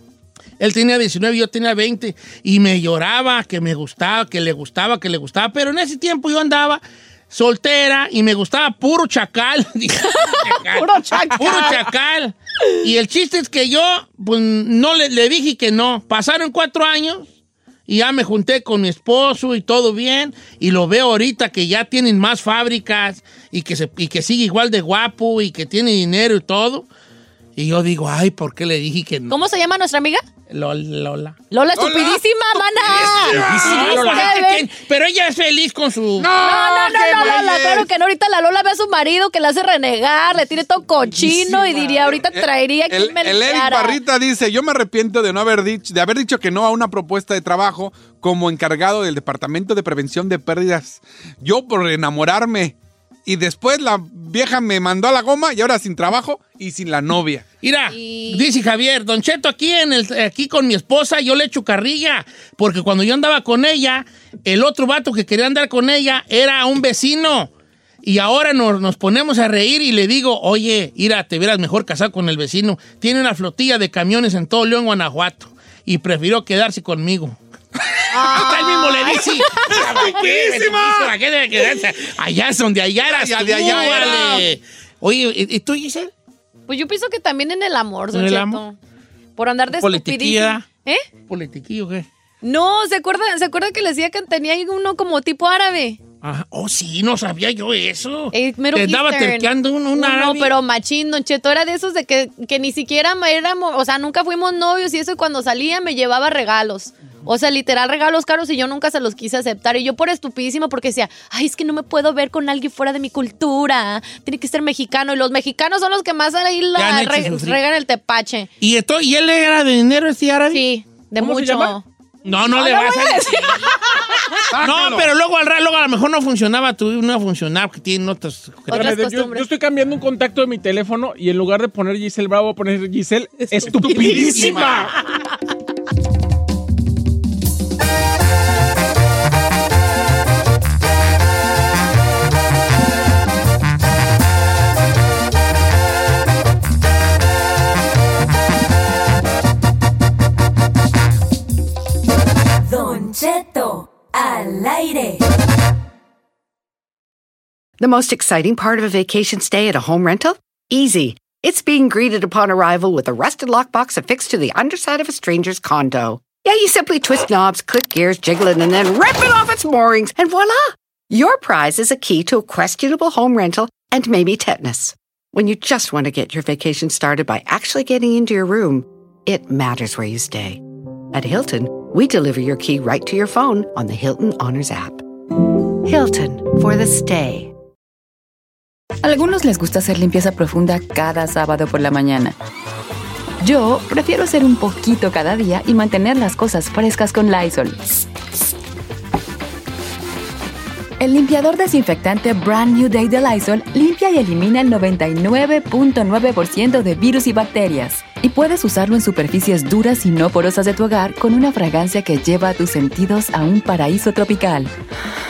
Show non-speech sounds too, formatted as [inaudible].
Él tenía 19, yo tenía 20 y me lloraba que me gustaba, que le gustaba, que le gustaba, pero en ese tiempo yo andaba soltera y me gustaba puro chacal. [laughs] puro chacal. Puro chacal. Y el chiste es que yo pues, no le, le dije que no. Pasaron cuatro años y ya me junté con mi esposo y todo bien. Y lo veo ahorita que ya tienen más fábricas y que, se- y que sigue igual de guapo y que tiene dinero y todo. Y yo digo, ay, ¿por qué le dije que no? ¿Cómo se llama nuestra amiga? Lol- Lola. Lola, estupidísima, mana. Sí, Sí, Lola. ustedes. Pero ella es feliz con su. No, no, Ah, qué no, no, Lola, güeyes. claro que no. Ahorita la Lola ve a su marido que la hace renegar, le tiene todo cochino y diría, ahorita traería quien Eh, El, me el Eric limpiara. Barrita dice, yo me arrepiento de no haber dicho, de haber dicho que no a una propuesta de trabajo como encargado del Departamento de Prevención de Pérdidas. Yo por enamorarme. Y después la vieja me mandó a la goma y ahora sin trabajo y sin la novia. Mira, dice Javier, Don Cheto, aquí, en el, aquí con mi esposa yo le echo carrilla, porque cuando yo andaba con ella, el otro vato que quería andar con ella era un vecino. Y ahora nos, nos ponemos a reír y le digo, oye, Ira, te verás mejor casar con el vecino. Tiene una flotilla de camiones en todo León, Guanajuato. Y prefirió quedarse conmigo. Hasta el mismo le dice. ¡Buenísima! ¿Para qué debe quedarse? Allá es donde allá eras Allá de tú, allá era. vale. Oye, ¿y y tú, Giselle? Pues yo pienso que también en el amor, ¿En Don el Cheto. amor? Por andar de Politiquía. estupidísima. ¿Eh? ¿Politiquillo qué? No, ¿se acuerda, ¿se acuerda que le decía que tenía ahí uno como tipo árabe? Ajá. Oh, sí, no sabía yo eso. Eh, mero Te andaba Eastern. terqueando un, un No, árabe. pero machín, Don Cheto, era de esos de que, que ni siquiera ma- éramos, o sea, nunca fuimos novios y eso, y cuando salía me llevaba regalos. O sea, literal, regalos caros y yo nunca se los quise aceptar. Y yo por estupidísima, porque decía, ay, es que no me puedo ver con alguien fuera de mi cultura. Tiene que ser mexicano. Y los mexicanos son los que más ahí Te han la hecho re- sufrir. regan el tepache. ¿Y, esto, ¿Y él era de dinero este árabe? Sí, de ¿Cómo se mucho. llama? No, no, No, le no vas voy a a decir. No, pero luego al ra- luego a lo mejor no funcionaba, tu no funcionaba, que tienen otras Espérame, yo- yo, estoy cambiando un contacto de mi teléfono y en lugar de poner Giselle Bravo, voy a poner Giselle estupidísima. Don Cheto al aire. The most exciting part of a vacation stay at a home rental? Easy. It's being greeted upon arrival with a rusted lockbox affixed to the underside of a stranger's condo. Yeah, you simply twist knobs, click gears, jiggle it, and then rip it off its moorings, and voila! Your prize is a key to a questionable home rental and maybe tetanus. When you just want to get your vacation started by actually getting into your room, it matters where you stay. At Hilton, we deliver your key right to your phone on the Hilton Honors app. Hilton for the stay. Algunos les gusta hacer limpieza profunda cada sábado por la mañana. Yo prefiero hacer un poquito cada día y mantener las cosas frescas con Lysol. El limpiador desinfectante Brand New Day de Lysol limpia y elimina el 99.9% de virus y bacterias. Y puedes usarlo en superficies duras y no porosas de tu hogar con una fragancia que lleva a tus sentidos a un paraíso tropical.